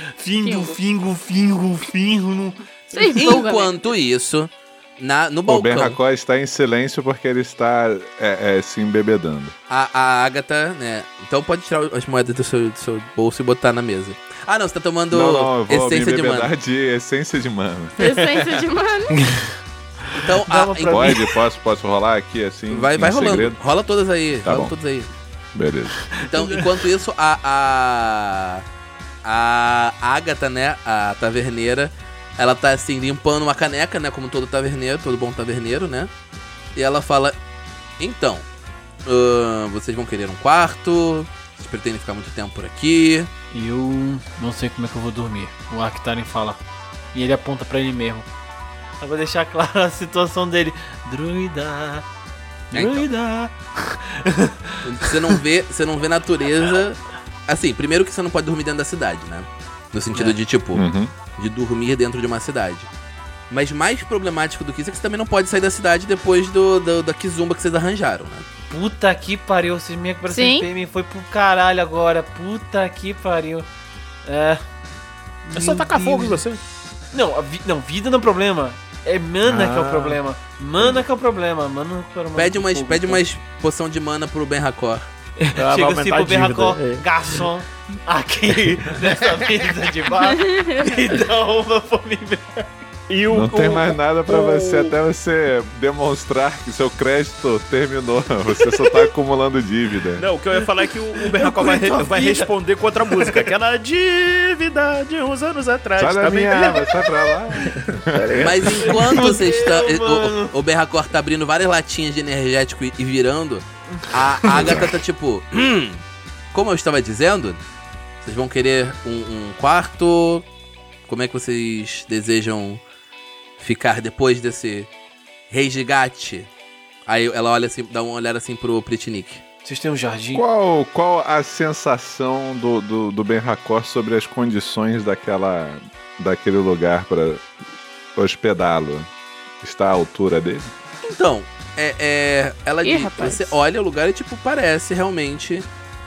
Fingo, fingo, fingo, fingo. não- Vocês vulgam, né? Enquanto isso, na, no O Ben balcão, Racó está em silêncio porque ele está é, é, se embebedando. a, a Agatha, né, então pode tirar as moedas do seu, do seu bolso e botar na mesa. Ah, não, você tá tomando Não, não, eu vou essência me de embebedar mana. de, essência de mana. Essência de mano. Então, a, Dava pra Pode? Posso, posso rolar aqui assim? vai, em vai rolando. segredo? Rola todas aí, Tá rola bom. todas aí. Beleza. Então, enquanto isso, a. A. A Agatha, né? A taverneira. Ela tá assim, limpando uma caneca, né? Como todo taverneiro, todo bom taverneiro, né? E ela fala: Então, ahn, vocês vão querer um quarto? Vocês pretendem ficar muito tempo por aqui? Eu não sei como é que eu vou dormir. O Arctaren fala. E ele aponta pra ele mesmo. Eu vou deixar clara a situação dele. Druida. É, então. Druida. Você não vê, você não vê natureza. Assim, primeiro que você não pode dormir dentro da cidade, né? No sentido É. de tipo, Uhum. de dormir dentro de uma cidade. Mas mais problemático do que isso é que você também não pode sair da cidade depois do, do- da Kizumba que vocês arranjaram, né? Puta que pariu. Vocês me quebraram Sim. me foi pro caralho agora. Puta que pariu. É. É só Meu tacar Deus. fogo em você. Não, a vi- não, vida não é problema. É mana que é Ah. o problema. Mana que é o problema. Mana não para mana Pede com umas, fogo, pede então. umas poção de mana pro Ben Racor. Ah, vai Chega assim aumentar pro a dívida. Berracó, É. garçom, aqui nessa mesa de bar, me dá uma pra me ver. E o, Não tem o- mais nada pra o- você até você demonstrar que seu crédito terminou. Você só tá acumulando dívida. Não, o que eu ia falar é que o, o Berracó vai, re- vai responder com outra música. Aquela dívida de uns anos atrás. Sai da tá bem- minha aba, sai pra lá. Mas enquanto vocês estão. mano. O, o Ben Racor tá abrindo várias latinhas de energético e, e virando, a a Agatha tá tipo. "Hum, como eu estava dizendo, vocês vão querer um, um quarto. Como é que vocês desejam ficar depois desse resgate? Aí ela olha assim, dá uma olhada assim pro Pritnik. Vocês têm um jardim? Qual, qual a sensação do, do, do Ben Racor sobre as condições daquela, daquele lugar pra hospedá-lo está à altura dele? Então, é, é, ela Ih, diz- rapaz. você olha o lugar e tipo parece realmente